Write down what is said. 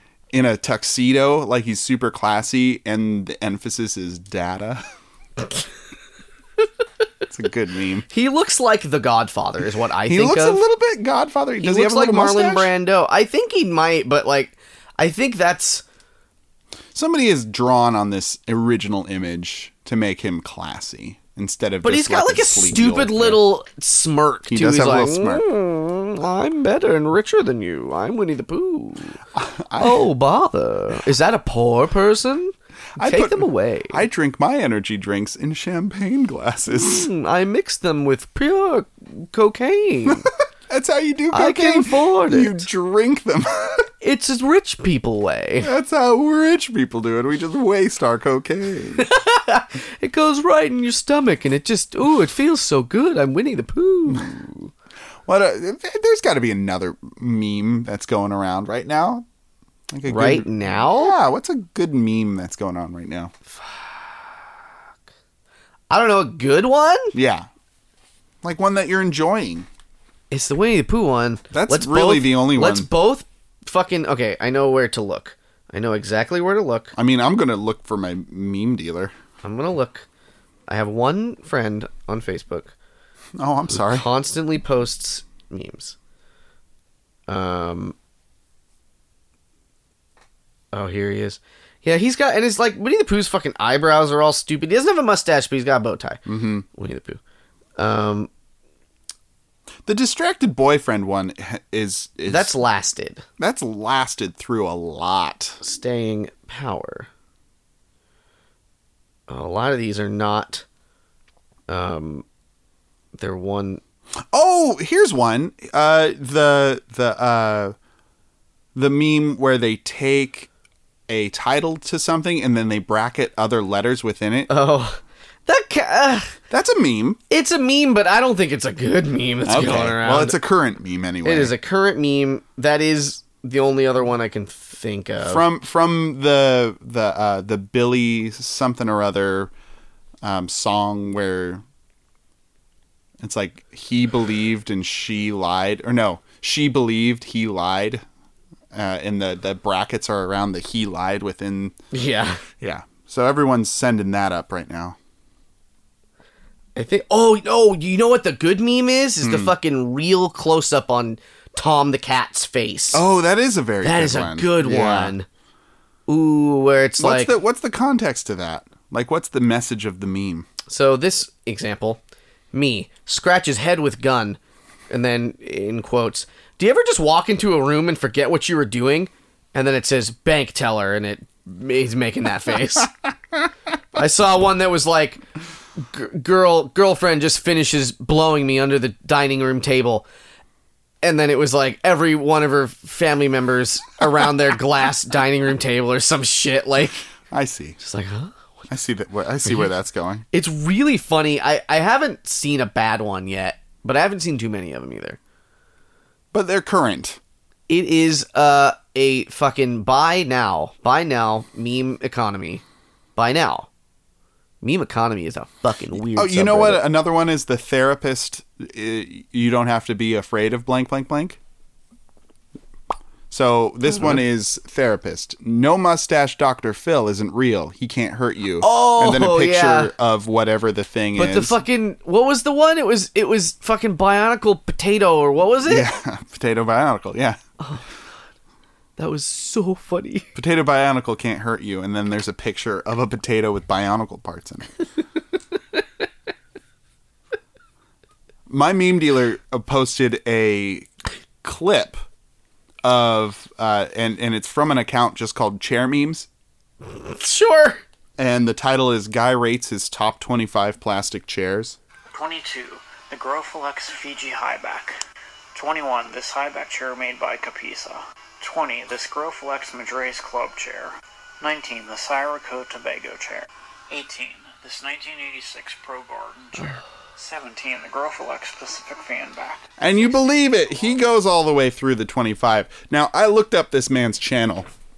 in a tuxedo, like he's super classy, and the emphasis is data. it's a good meme. He looks like the Godfather, is what I He think looks of. a little bit Godfather. Does he he, have looks a like little Marlon mustache? Brando. I think he might, but like, I think that's Somebody has drawn on this original image to make him classy instead of. But just he's got like a sleek stupid old- little smirk He too. does he's have a like, little smirk. "Mm, I'm better and richer than you. I'm Winnie the Pooh. oh bother! Is that a poor person? I Take put- them away. I drink my energy drinks in champagne glasses. Mm, I mix them with pure cocaine. That's how you do cocaine. I can afford You it. drink them. it's a rich people way. That's how rich people do it. We just waste our cocaine. It goes right in your stomach, and it just ooh, it feels so good. I'm Winnie the Pooh. What? A, th- there's got to be another meme that's going around right now. Like a good- right now, yeah. What's a good meme that's going on right now? I don't know a good one. Yeah, like one that you're enjoying. It's the Winnie the Pooh one. That's really the only Let's one. both fucking okay. I know where to look. I know exactly where to look. I mean, I'm gonna look for my meme dealer. I'm gonna look. I have one friend on Facebook Oh, I'm sorry. constantly posts memes. Um. Oh, here he is. Yeah, he's got, and it's like Winnie the Pooh's fucking eyebrows are all stupid. He doesn't have a mustache, but he's got a bow tie. Mm-hmm. Winnie the Pooh. Um, The distracted boyfriend one is is that's lasted. that's lasted through a lot. staying power. A lot of these are not. Um, they're one. Oh, here's one. Uh, the the uh, the meme where they take a title to something and then they bracket other letters within it. Oh, that ca- uh, That's a meme. it's a meme, but I don't think it's a good meme that's going around. Well, it's a current meme anyway. It is a current meme. That is the only other one I can think of. from from the the uh, the Billy something or other um, song where it's like he believed and she lied, or no, she believed he lied, uh, and the the brackets are around the he lied within. yeah, Yeah, so everyone's sending that up right now. I think. Oh, oh, you know what the good meme is? Is the Hmm. fucking real close up on Tom the cat's face. Oh, that is a very that good is a one. good Yeah. one. Ooh, where it's What's like the what's the context to that? Like, what's the message of the meme? So this example, me scratches head with gun, and then in quotes. Do you ever just walk into a room and forget what you were doing, and then it says bank teller, and it he's making that face. I saw one that was like, "G- girl girlfriend just finishes blowing me under the dining room table. And then it was like every one of her family members around their glass dining room table or some shit. Like, I see. just like, huh? I see that. I see where that's going. It's really funny. I, I haven't seen a bad one yet, but I haven't seen too many of them either. But they're current. It is uh, a fucking buy now, buy now meme economy. Buy now. Meme economy is a fucking weird. Oh, you know subreddit. what? Another one is the therapist. uh, You don't have to be afraid of blank, blank, blank. So this one Mm-hmm. is therapist. No mustache, Doctor Phil isn't real. He can't hurt you. Oh, and then a yeah. picture of whatever the thing But is. the fucking what was the one? It was it was fucking bionicle potato or what was it? yeah, potato bionicle. Yeah, That was so funny. potato bionicle can't hurt you. And then there's a picture of a potato with bionicle parts in it. My meme dealer uh, posted a clip of uh, and and it's from an account just called Chair Memes, Sure. and the title is "Guy rates his top 25 plastic chairs." 22. The Goroflex Fiji Highback. 21. This highback chair made by Capisa. 20. This Goroflex Madres Club Chair. 19. The Syraco Tobago Chair. 18. This 1986 Pro Garden Chair. 17. The Goroflex Pacific Fan Back. And you believe it, he goes all the way through the 25. Now I looked up this man's channel,